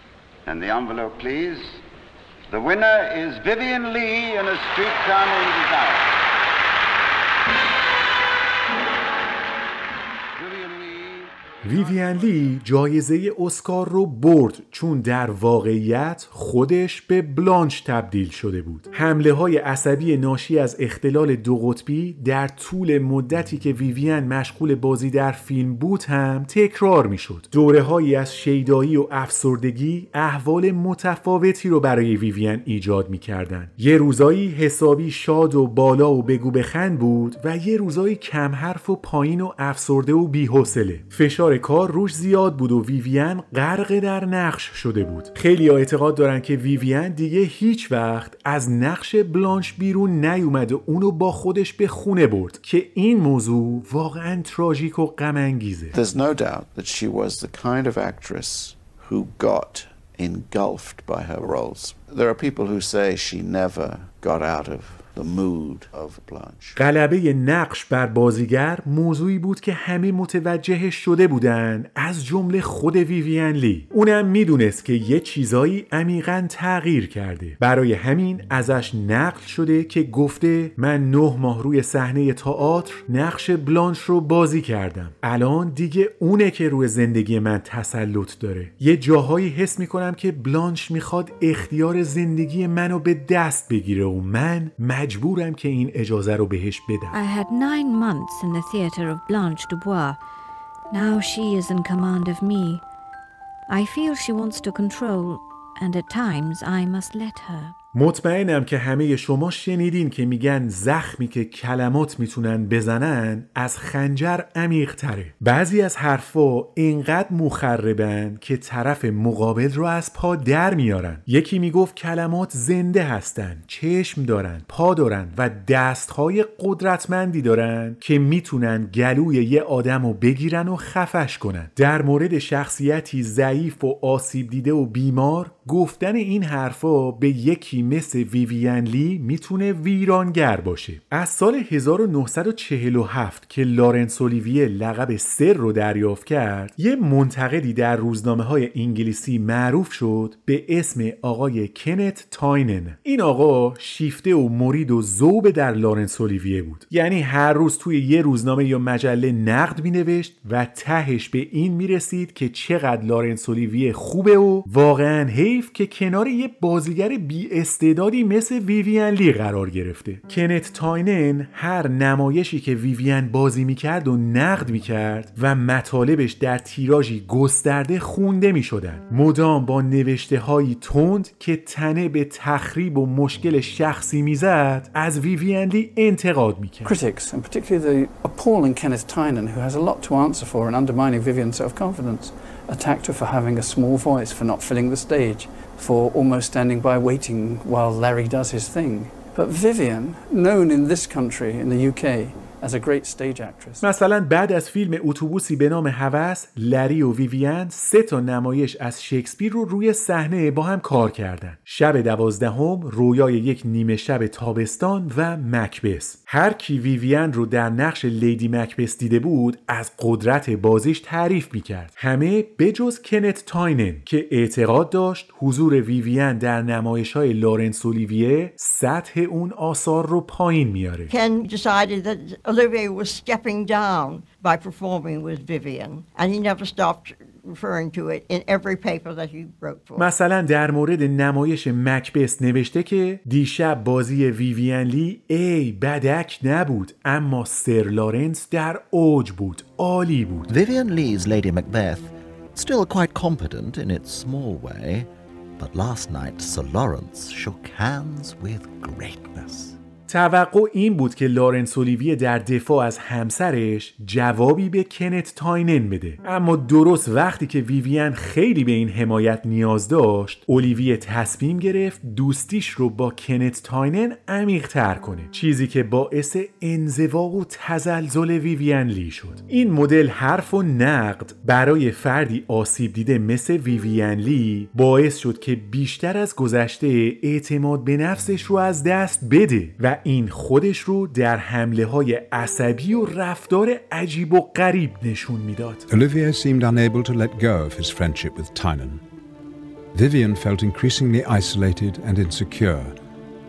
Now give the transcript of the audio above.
and the envelope, please. The winner is Vivian Lee in A Streetcar Named Desire. ویویان لی جایزه اسکار رو برد چون در واقعیت خودش به بلانچ تبدیل شده بود. حمله های عصبی ناشی از اختلال دو قطبی در طول مدتی که ویویان مشغول بازی در فیلم بود هم تکرار می شد دوره هایی از شیدایی و افسردگی احوال متفاوتی رو برای ویویان ایجاد می کردن. یه روزایی حسابی شاد و بالا و بگو بخند بود و یه روزایی کم حرف و پایین و افسرده و بی‌حوصله. فشار کار روش زیاد بود و ویویان غرق در نقش شده بود خیلی اعتقاد دارن که ویویان دیگه هیچ وقت از نقش بلانش بیرون نیومد و اونو با خودش به خونه برد که این موضوع واقعا تراژیک و غم انگیزه There's no doubt that she was the kind of actress who got engulfed by her roles. There are people who say she never got out of غلبه نقش بر بازیگر موضوعی بود که همه متوجه شده بودن از جمله خود ویویان لی. اونم می‌دونست که یه چیزایی عمیقا تغییر کرده. برای همین ازش نقل شده که گفته من نه ماه روی صحنه تئاتر نقش بلانش رو بازی کردم. الان دیگه اونه که روی زندگی من تسلط داره. یه جاهایی حس می‌کنم که بلانش می‌خواد اختیار زندگی منو به دست بگیره و من مجبورم که این اجازه رو بهش بدم. I had nine months in the theater of Blanche Dubois. Now she is in command of me. I feel she wants to control, and at times I must let her. مطمئنم که همه شما شنیدین که میگن زخمی که کلمات می‌تونن بزنن از خنجر عمیق تره بعضی از حرفا اینقدر مخربن که طرف مقابل رو از پا در میارن. یکی می‌گفت کلمات زنده هستن چشم دارن پا دارن و دستهای قدرتمندی دارن که می‌تونن گلوی یه آدم رو بگیرن و خفش کنن. در مورد شخصیتی ضعیف و آسیب دیده و بیمار گفتن این حرفا به یکی مثل ویویان لی می‌تونه ویرانگر باشه. از سال 1947 که لارنس اولیویه لقب سر رو دریافت کرد یه منتقدی در روزنامه های انگلیسی معروف شد به اسم آقای کنت تاینن. این آقا شیفته و مرید و زوب در لارنس اولیویه بود. یعنی هر روز توی یه روزنامه یا مجله نقد مینوشت و تهش به این می‌رسید که چقدر لارنس اولیویه خوبه و واقعا حیف که کنار یه بازیگر بی استعدادی مثل ویویان لی قرار گرفته. کنت تاینن هر نمایشی که ویویان بازی می‌کرد و نقد می‌کرد و مطالبش در تیراژی گسترده خونده می‌شدن. مدام با نوشته هایی تند که تنه به تخریب و مشکل شخصی می‌زد از ویویان لی انتقاد می‌کرد. Critics, and particularly the appalling Kenneth Tynan, who has a lot to answer for in undermining Vivian's self confidence, attacked her for having a small voice, for not filling the stage, for almost standing by waiting while Larry does his thing. But Vivian, known in this country, in the UK, as a great stage actress. مثلا بعد از فیلم اتوبوسی به نام هوس لری و ویویان سه تا نمایش از شکسپیر رو روی صحنه با هم کار کردن شب دوازدهم رویای یک نیمه شب تابستان و مکبس هر کی ویویان رو در نقش لیدی مکبس دیده بود از قدرت بازیش تعریف می‌کرد. همه بجز کنت تاینن که اعتقاد داشت حضور ویویان در نمایش های لارنس اولیویه سطح اون آثار رو پایین میاره Ken decided that Olivier was stepping down. by performing with Vivian, and he never stopped referring to it in every paper that he wrote for. مثلا در مورد نمایش مکبس نوشته که دیشب بازی ویویان لی ای بدک نبود اما سر لارنس در اوج بود عالی بود Vivian Lee's Lady Macbeth still quite competent in its small way but last night Sir Lawrence shook hands with greatness توقع این بود که لارنس اولیویه در دفاع از همسرش جوابی به کنت تاینن بده. اما درست وقتی که ویویان خیلی به این حمایت نیاز داشت اولیویه تصمیم گرفت دوستیش رو با کنت تاینن عمیق تر کنه چیزی که باعث انزوا و تزلزل ویویان لی شد. این مدل حرف و نقد برای فردی آسیب دیده مثل ویویان لی باعث شد که بیشتر از گذشته اعتماد به نفسش رو از دست بده و این خودش رو در حمله های عصبی و رفتار عجیب و غریب نشون می‌داد. Olivier seemed unable to let go of his friendship with Tynan. Vivian felt increasingly isolated and insecure,